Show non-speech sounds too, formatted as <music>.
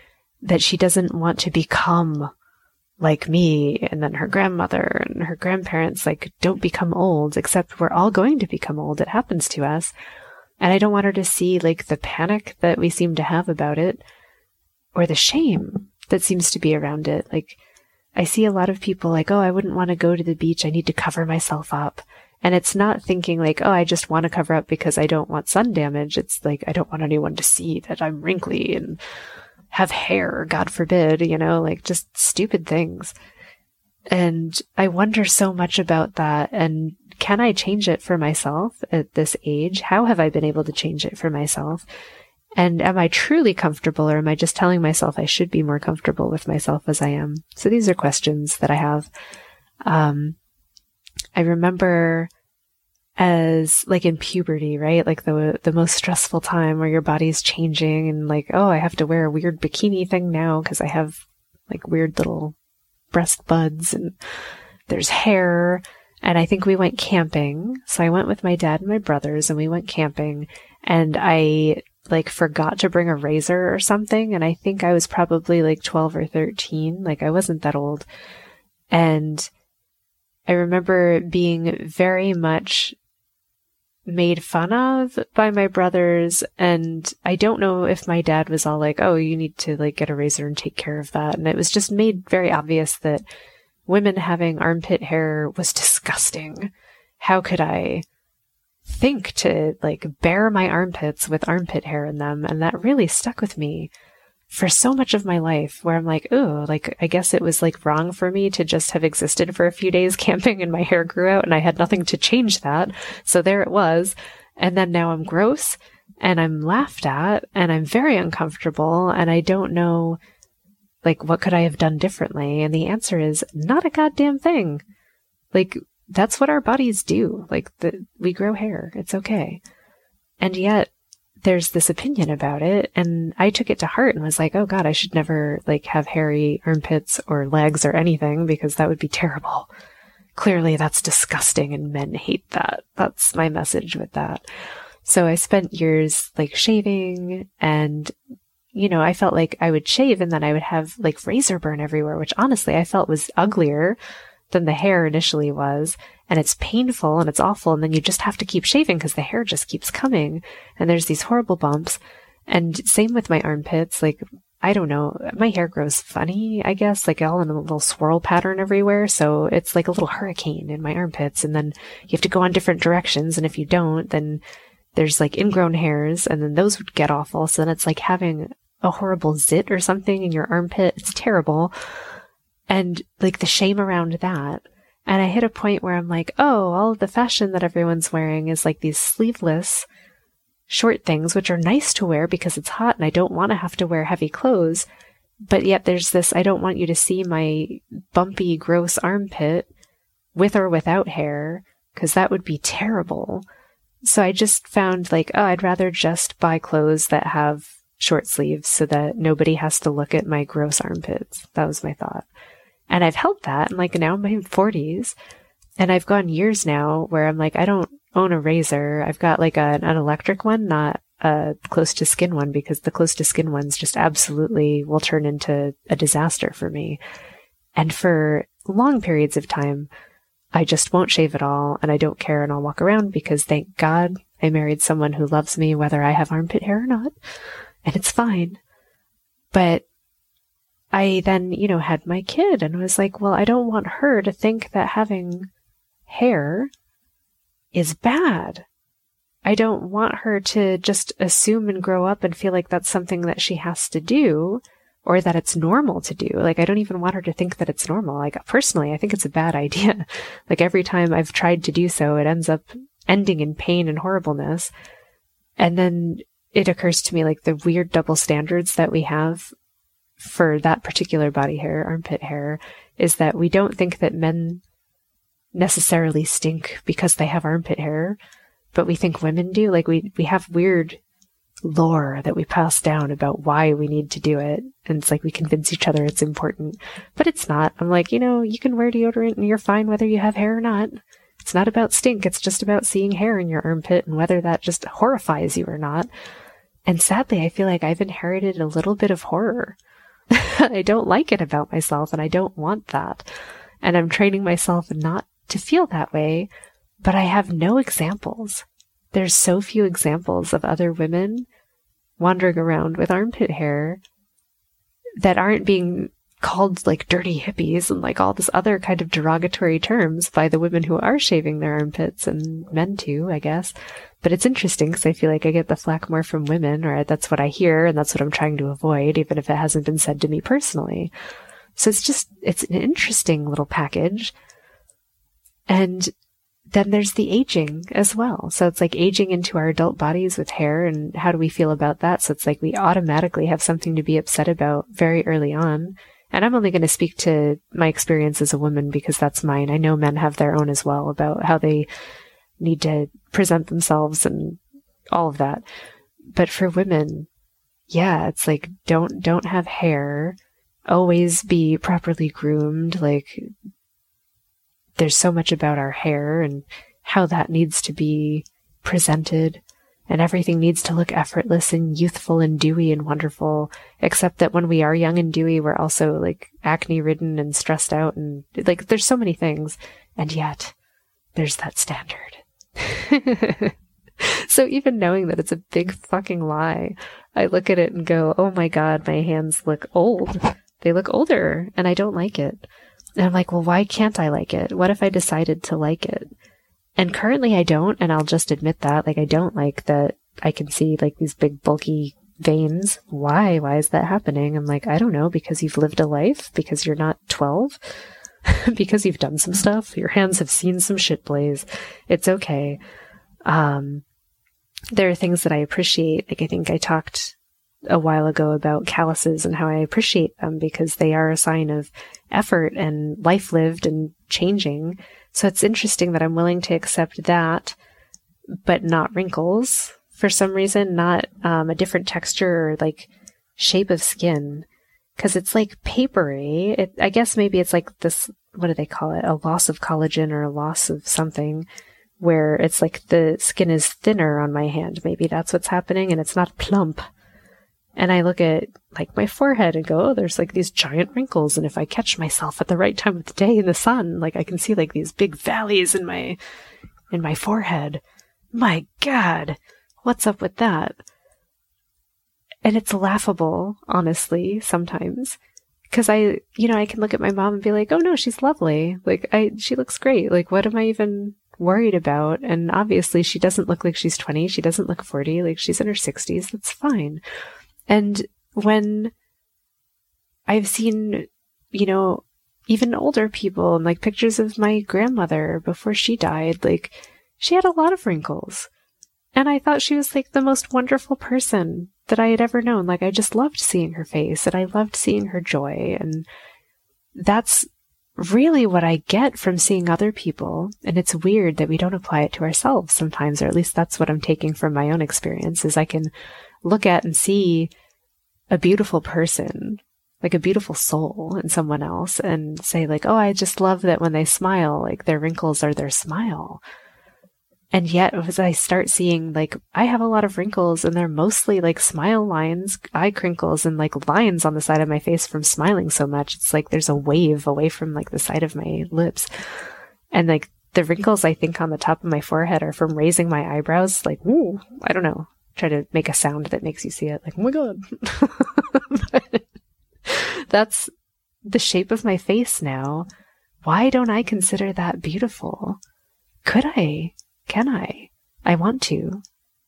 that she doesn't want to become like me and then her grandmother and her grandparents like don't become old except we're all going to become old. It happens to us. And i don't want her to see like the panic that we seem to have about it or the shame that seems to be around it. Like i see a lot of people like oh i wouldn't want to go to the beach. I need to cover myself up. And it's not thinking like, oh, I just want to cover up because I don't want sun damage. It's like, I don't want anyone to see that I'm wrinkly and have hair, God forbid, you know, like just stupid things. And I wonder so much about that. And can I change it for myself at this age? How have I been able to change it for myself? And am I truly comfortable or am I just telling myself I should be more comfortable with myself as I am? So these are questions that I have. Um, I remember as like in puberty, right? Like the the most stressful time where your body's changing and like, oh, I have to wear a weird bikini thing now because I have like weird little breast buds and there's hair. And I think we went camping. So I went with my dad and my brothers and we went camping and I like forgot to bring a razor or something. And I think I was probably like 12 or 13. Like I wasn't that old. And I remember being very much made fun of by my brothers and I don't know if my dad was all like, "Oh, you need to like get a razor and take care of that." And it was just made very obvious that women having armpit hair was disgusting. how could I think to like bare my armpits with armpit hair in them? And that really stuck with me for so much of my life where I'm like, oh, like, I guess it was like wrong for me to just have existed for a few days <laughs> camping and my hair grew out and I had nothing to change that. So there it was. And then now I'm gross and I'm laughed at and I'm very uncomfortable and I don't know, like, what could I have done differently? And the answer is not a goddamn thing. Like, that's what our bodies do. Like, the, we grow hair. It's okay. And yet, there's this opinion about it and I took it to heart and was like, oh god, I should never like have hairy armpits or legs or anything because that would be terrible. Clearly that's disgusting and men hate that. That's my message with that. So I spent years like shaving and you know, I felt like I would shave and then I would have like razor burn everywhere, which honestly I felt was uglier than the hair initially was. And it's painful and it's awful. And then you just have to keep shaving because the hair just keeps coming. And there's these horrible bumps. And same with my armpits. Like, I don't know. My hair grows funny, I guess, like all in a little swirl pattern everywhere. So it's like a little hurricane in my armpits. And then you have to go on different directions. And if you don't, then there's like ingrown hairs and then those would get awful. So then it's like having a horrible zit or something in your armpit. It's terrible and like the shame around that. And I hit a point where I'm like, oh, all of the fashion that everyone's wearing is like these sleeveless short things, which are nice to wear because it's hot and I don't want to have to wear heavy clothes. But yet there's this, I don't want you to see my bumpy, gross armpit with or without hair because that would be terrible. So I just found like, oh, I'd rather just buy clothes that have short sleeves so that nobody has to look at my gross armpits. That was my thought. And I've held that. And like now I'm in my 40s and I've gone years now where I'm like, I don't own a razor. I've got like a, an electric one, not a close to skin one because the close to skin ones just absolutely will turn into a disaster for me. And for long periods of time, I just won't shave at all and I don't care and I'll walk around because thank God I married someone who loves me whether I have armpit hair or not. And it's fine. But I then, you know, had my kid and was like, well, I don't want her to think that having hair is bad. I don't want her to just assume and grow up and feel like that's something that she has to do or that it's normal to do. Like, I don't even want her to think that it's normal. Like, personally, I think it's a bad <laughs> idea. like, every time I've tried to do so, it ends up ending in pain and horribleness. And then it occurs to me like the weird double standards that we have for that particular body hair, armpit hair, is that we don't think that men necessarily stink because they have armpit hair, but we think women do. Like we, we have weird lore that we pass down about why we need to do it. And it's like we convince each other it's important, but it's not. I'm like, you know, you can wear deodorant and you're fine whether you have hair or not. It's not about stink. It's just about seeing hair in your armpit and whether that just horrifies you or not. And sadly, I feel like I've inherited a little bit of horror <laughs> I don't like it about myself and I don't want that. And I'm training myself not to feel that way, but I have no examples. There's so few examples of other women wandering around with armpit hair that aren't being called like dirty hippies and like all this other kind of derogatory terms by the women who are shaving their armpits and men too, I guess. But it's interesting because I feel like I get the flack more from women, or that's what I hear, and that's what I'm trying to avoid, even if it hasn't been said to me personally. So it's just, it's an interesting little package. And then there's the aging as well. So it's like aging into our adult bodies with hair and how do we feel about that? So it's like we automatically have something to be upset about very early on. And I'm only going to speak to my experience as a woman because that's mine. I know men have their own as well about how they need to present themselves and all of that. But for women, yeah, it's like don't don't have hair, always be properly groomed, like there's so much about our hair and how that needs to be presented and everything needs to look effortless and youthful and dewy and wonderful. Except that when we are young and dewy, we're also like acne ridden and stressed out and like there's so many things. And yet there's that standard. <laughs> so even knowing that it's a big fucking lie, I look at it and go, oh my God, my hands look old. They look older and I don't like it. And I'm like, well, why can't I like it? What if I decided to like it? And currently I don't, and I'll just admit that. Like, I don't like that I can see like these big bulky veins. Why? Why is that happening? I'm like, I don't know, because you've lived a life, because you're not 12, <laughs> because you've done some stuff. Your hands have seen some shit blaze. It's okay. Um, there are things that I appreciate. Like, I think I talked a while ago about calluses and how I appreciate them because they are a sign of effort and life lived and changing. So it's interesting that I'm willing to accept that, but not wrinkles for some reason, not um, a different texture or like shape of skin. Cause it's like papery. It, I guess maybe it's like this, what do they call it? A loss of collagen or a loss of something where it's like the skin is thinner on my hand. Maybe that's what's happening and it's not plump. And I look at like my forehead and go, oh, there's like these giant wrinkles. And if I catch myself at the right time of the day in the sun, like I can see like these big valleys in my, in my forehead. My God. What's up with that? And it's laughable, honestly, sometimes. Cause I, you know, I can look at my mom and be like, oh no, she's lovely. Like, I, she looks great. Like, what am I even worried about? And obviously she doesn't look like she's 20. She doesn't look 40. Like, she's in her 60s. That's fine. And when I've seen, you know, even older people and like pictures of my grandmother before she died, like, she had a lot of wrinkles. And I thought she was like the most wonderful person that I had ever known. Like, I just loved seeing her face and I loved seeing her joy. And that's really what I get from seeing other people. And it's weird that we don't apply it to ourselves sometimes, or at least that's what I'm taking from my own experience is I can look at and see a beautiful person, like a beautiful soul in someone else and say like, Oh, I just love that when they smile, like their wrinkles are their smile. And yet, as I start seeing, like, I have a lot of wrinkles and they're mostly like smile lines, eye crinkles, and like lines on the side of my face from smiling so much. It's like there's a wave away from like the side of my lips. And like the wrinkles I think on the top of my forehead are from raising my eyebrows. Like, ooh, I don't know. Try to make a sound that makes you see it. Like, oh my God. <laughs> that's the shape of my face now. Why don't I consider that beautiful? Could I? Can I? I want to.